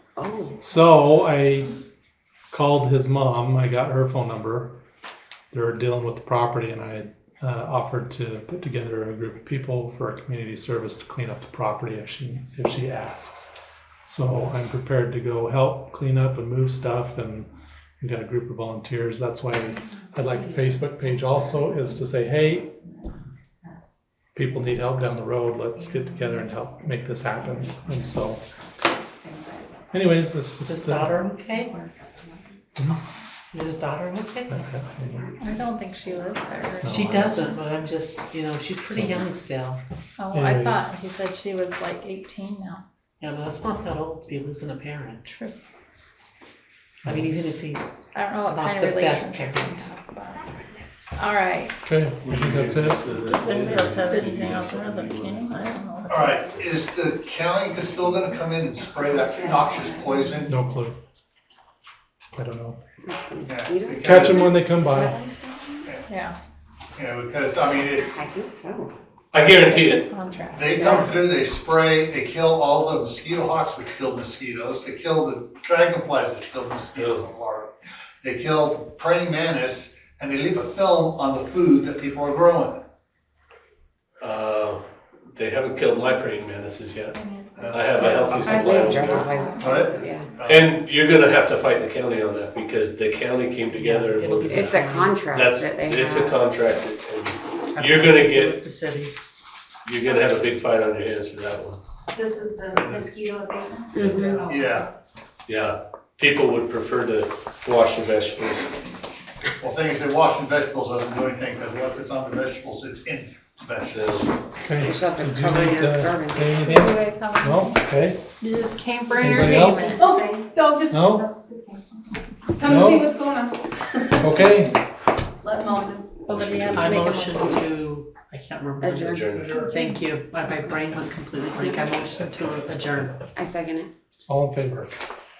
Oh, So I called his mom. I got her phone number. They're dealing with the property, and I uh, offered to put together a group of people for a community service to clean up the property if she if she asks. So I'm prepared to go help clean up and move stuff, and we got a group of volunteers. That's why I'd like the Facebook page also is to say, hey, people need help down the road. Let's get together and help make this happen. And so, anyways, this Is is his the- daughter okay? Mhm. Is his daughter okay? I don't think she lives there. No, She I- doesn't, but I'm just, you know, she's pretty young still. Oh, I thought he said she was like eighteen now. Yeah, but it's not that old to be losing a parent. True. I mean, even if he's I don't know what not kind the of best relationship. parent. All right. Okay, I think that's it. All All right, is the county still gonna come in and spray that noxious poison? No clue. I don't know. mosquito? Catch them when they come by. Yeah, Yeah, because, I mean, it's, I think so. I guarantee it. contract. They come through, they spray, they kill all the mosquito hawks, which kill mosquitoes, they kill the dragonflies, which kill mosquitoes and larvae. They kill praying mantis, and they leave a film on the food that people are growing. Uh, They haven't killed my praying mantises yet. I have a healthy Uh, supply. of them. What? Yeah. And you're gonna have to fight the county on that because the county came together. Yeah, it'll be- with- It's a contract That's, that they it's a have. contract and You're gonna get- The city. you're gonna have a big fight on your hands for that one. This is the mosquito abatement? Mhm. Oh. Yeah, Yeah, people would prefer to wash their vegetables. well, thing is, they washing vegetables doesn't do anything, because once it's on the vegetables, it's in vegetables. So, Okay. There's something Did you covered need in your to garbage. say You anything? guys have- No? Okay. You just came for Anybody else? entertainment. Oh, no, just, No? no, just kidding. Come see No? what's going on. Okay. Let Malden. Somebody has I to make a motion motion. to, I can't remember. the- Adjourn. Thank you. My, my brain went completely blank. I motion to adjourn. I second it. All in favor?